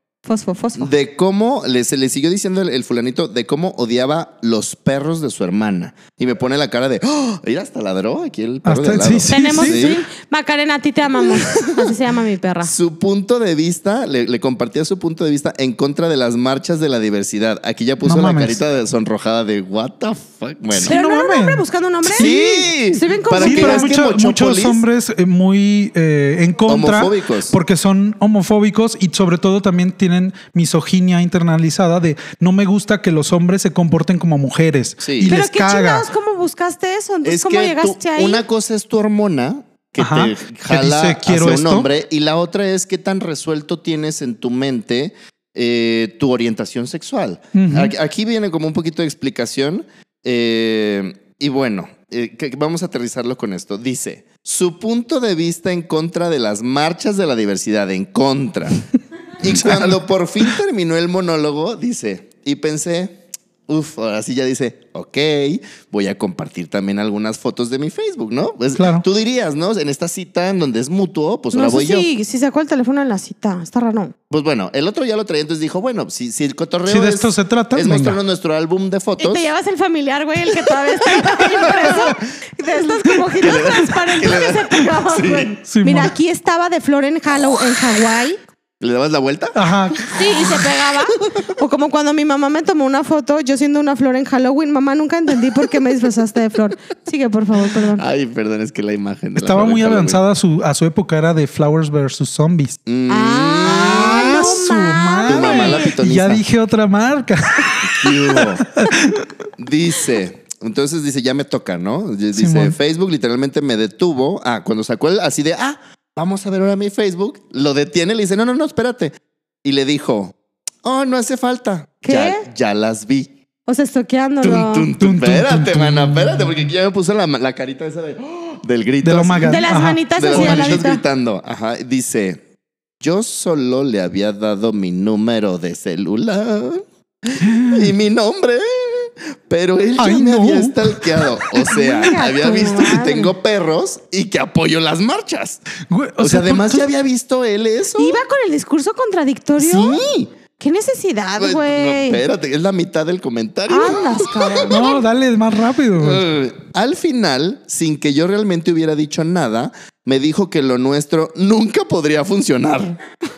Fosfo, fosfo. de cómo le, se le siguió diciendo el, el fulanito de cómo odiaba los perros de su hermana. Y me pone la cara de, ¡Oh! Mira, hasta ladró aquí el Hasta- perro de al lado". sí, sí. Tenemos, sí. sí. Macarena, a ti te amamos. Así se llama mi perra. Su punto de vista, le, le compartía su punto de vista en contra de las marchas de la diversidad. Aquí ya puso No la mames. carita de sonrojada de, ¿What the fuck? Bueno. Pero no no, era un mames. hombre buscando un hombre. Sí. Estoy bien Para Sí, que confundida. pero hay veas que mucha- Mochópolis- muchos hombres eh, muy eh, en contra Homofóbicos. porque son homofóbicos y sobre todo también tienen misoginia internalizada de no me gusta que los hombres se comporten como mujeres Sí. y Pero les qué caga. chingados, ¿cómo buscaste eso? Entonces, es ¿cómo que llegaste tú- ahí? una cosa es tu hormona que Ajá, te que jala dice, "Quiero hacia un esto". hombre y la otra es qué tan resuelto tienes en tu mente eh, tu orientación sexual. Ujú. Aquí- Aquí viene como un poquito de explicación eh, y bueno, eh, que- que vamos a aterrizarlo con esto. Dice, su punto de vista en contra de las marchas de la diversidad, en contra. Y cuando por fin terminó el monólogo, dice, y pensé, uff, ahora sí ya dice, ok, voy a compartir también algunas fotos de mi Facebook, ¿no? Pues Claro. tú dirías, ¿no? En esta cita en donde es mutuo, pues no ahora sé voy yo. si, si sacó el teléfono en la cita. Está raro. Pues bueno, el otro ya lo traía, entonces dijo, bueno, si, si el cotorreo Si de es, esto se trata, es venga. mostrarnos nuestro álbum de Y fotos. te llevas el familiar, güey, el que todavía está impreso. De estos como giros transparentes que se pegaban, güey. Sí, Mira, ma. aquí estaba de flor en Halo, en Hawái. ¿Le dabas la vuelta? Ajá. Sí, y se pegaba. O como cuando mi mamá me tomó una foto, yo siendo una flor en Halloween. Mamá, nunca entendí por qué me disfrazaste de flor. Sigue, por favor, perdón. Ay, perdón, es que la imagen. de la Estaba flor de muy Halloween. avanzada a su, a su época, era de Flowers versus Zombies. Mm, Ah, no su mames. Tu mamá la Y pitoniza. ya dije otra marca. ¿qué hubo? dice, entonces dice, ya me toca, ¿no? Dice, Simón. Facebook literalmente me detuvo. Ah, cuando sacó el así de, ah, vamos a ver ahora mi Facebook, lo detiene, le dice, no, no, no, espérate. Y le dijo, oh, no hace falta. ¿Qué? Ya, ya las vi. O sea, estoqueándolo. Tun, tun, Tun, tun. tun, espérate, tun, mana, tun. espérate, porque aquí ya me puso la, la carita esa de, del grito. De lo así. maga. De las Ajá. manitas De las así a la manitas vista. gritando. Ajá. Dice: Yo solo le había dado mi número de celular y mi nombre. Pero él ya Ay, me no. había stalkeado. O sea, Mira había tu visto que madre. tengo perros y que apoyo las marchas. Güey, O, sea, tú- además tú- ya había visto él eso. ¿Iba con el discurso contradictorio? Sí. ¿Qué necesidad, Pues, no, güey? espérate, es la mitad del comentario. Andas, cabrón. No, dale más rápido. güey. Eh, al final, sin que yo realmente hubiera dicho nada, me dijo que lo nuestro nunca podría funcionar.